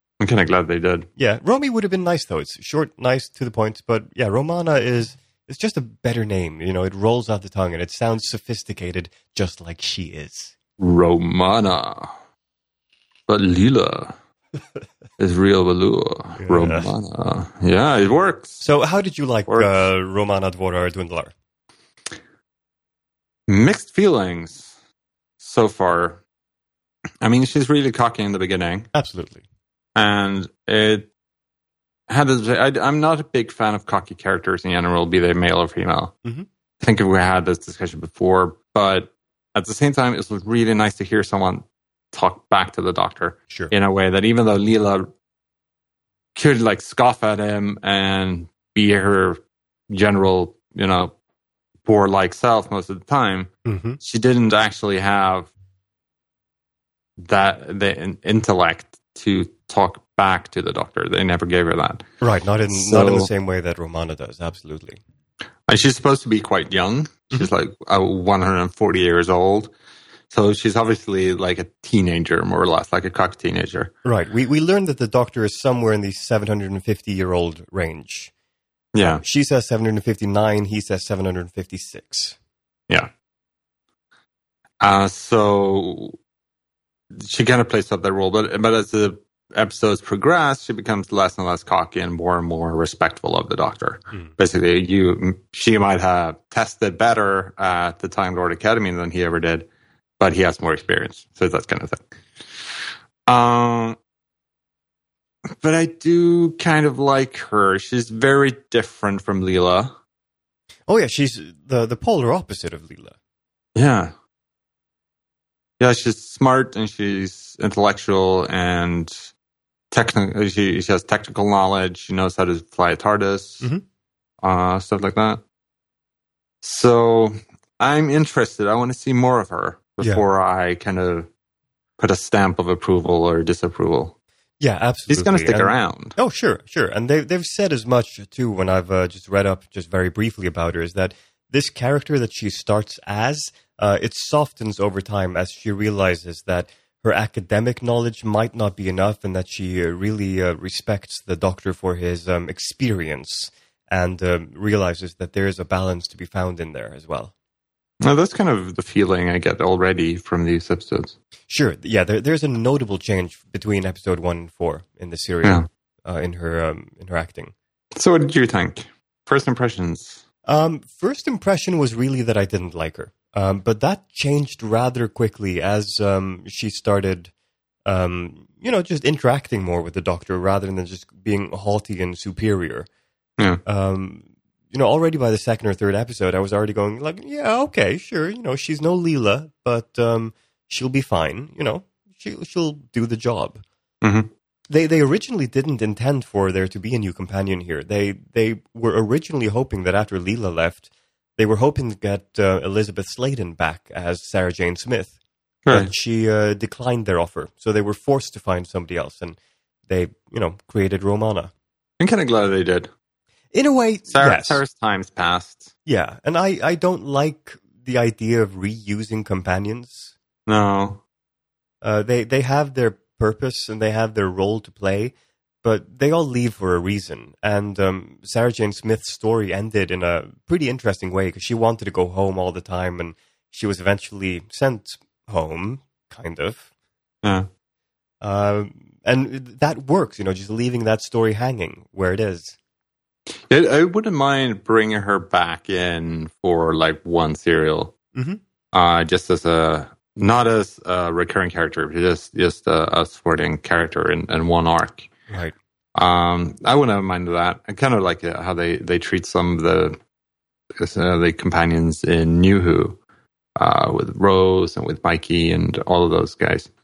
I'm kind of glad they did. Yeah, Romy would have been nice though. It's short, nice, to the point. But yeah, Romana is it's just a better name. You know, it rolls off the tongue and it sounds sophisticated, just like she is. Romana. But Lila is real velour. Yeah. Romana. Yeah, it works. So, how did you like Works. uh, Romana Dvorar Dundlar? Mixed feelings so far. I mean, she's really cocky in the beginning, Absolutely. and it had. A, I, I'm not a big fan of cocky characters in general, be they male or female. Mhm. I think we had this discussion before, but at the same time, it was really nice to hear someone talk back to the doctor. Sure. in a way that even though Leela could like scoff at him and be her general, you know, poor like self most of the time, Mm-hmm. she didn't actually have that the in- intellect to talk back to the doctor. They never gave her that. Right. Not in not in the So- same way that Romana does. Absolutely. And she's supposed to be quite young. She's like uh, 140 years old. So she's obviously like a teenager, more or less, like a cock teenager. Right. We we learned that the Doctor is somewhere in the 750 year old range. Yeah. She says 759. He says 756. Uh, so she kind of plays up that role, but but as the episodes progress, she becomes less and less cocky and more and more respectful of the Doctor. Mm. Basically, you she might have tested better at the Time Lord Academy than he ever did, but he has more experience, so that kind of thing. Um, but I do kind of like her. She's very different from Leela. Oh yeah, she's the the polar opposite of Leela. Yeah. Yeah, she's smart and she's intellectual and technical. She, she has technical knowledge. She knows how to fly a TARDIS, Mhm. uh, stuff like that. So I'm interested. I want to see more of her Yeah. before I kind of put a stamp of approval or disapproval. Yeah, absolutely. She's going to stick And- around. Oh, sure, sure. And they, they've said as much, too, when I've uh, just read up just very briefly about her, is that this character that she starts as, uh, it softens over time as she realizes that her academic knowledge might not be enough and that she uh, really uh, respects the doctor for his um, experience and um, realizes that there is a balance to be found in there as well. Now, that's kind of the feeling I get already from these episodes. Sure, yeah, there, there's a notable change between episode one and four in the series Yeah. uh, in, her, um, in her acting. So, what did you think? First impressions? Um, first impression was really that I didn't like her, um, but that changed rather quickly as um, she started, um, you know, just interacting more with the doctor rather than just being haughty and superior. Yeah. Um, you know, already by the second or third episode, I was already going like, yeah, okay, sure, you know, she's no Leela, but um, she'll be fine. You know, she she'll do the job hmm they they originally didn't intend for there to be a new companion here. They they were originally hoping that after Leela left, they were hoping to get uh, Elizabeth Sladen back as Sarah Jane Smith, Hmm. but she uh, declined their offer. So they were forced to find somebody else, and they you know created Romana. I'm kind of glad they did. In a way, Sarah, yes. Sarah's time's passed. yeah. And I I don't like the idea of reusing companions. No. Uh, they they have their purpose and they have their role to play, but they all leave for a reason. And um, Sarah Jane Smith's story ended in a pretty interesting way because she wanted to go home all the time, and she was eventually sent home, kind of. Yeah. Um and that works, you know, just leaving that story hanging where it is. It, I wouldn't mind bringing her back in for like one serial. Mhm. uh, just as a not as a recurring character, but just just a, a supporting character in, in one arc. Right. Um, I wouldn't have minded that. I kind of like it, how they they treat some of the uh, the companions in New Who uh, with Rose and with Mikey and all of those guys.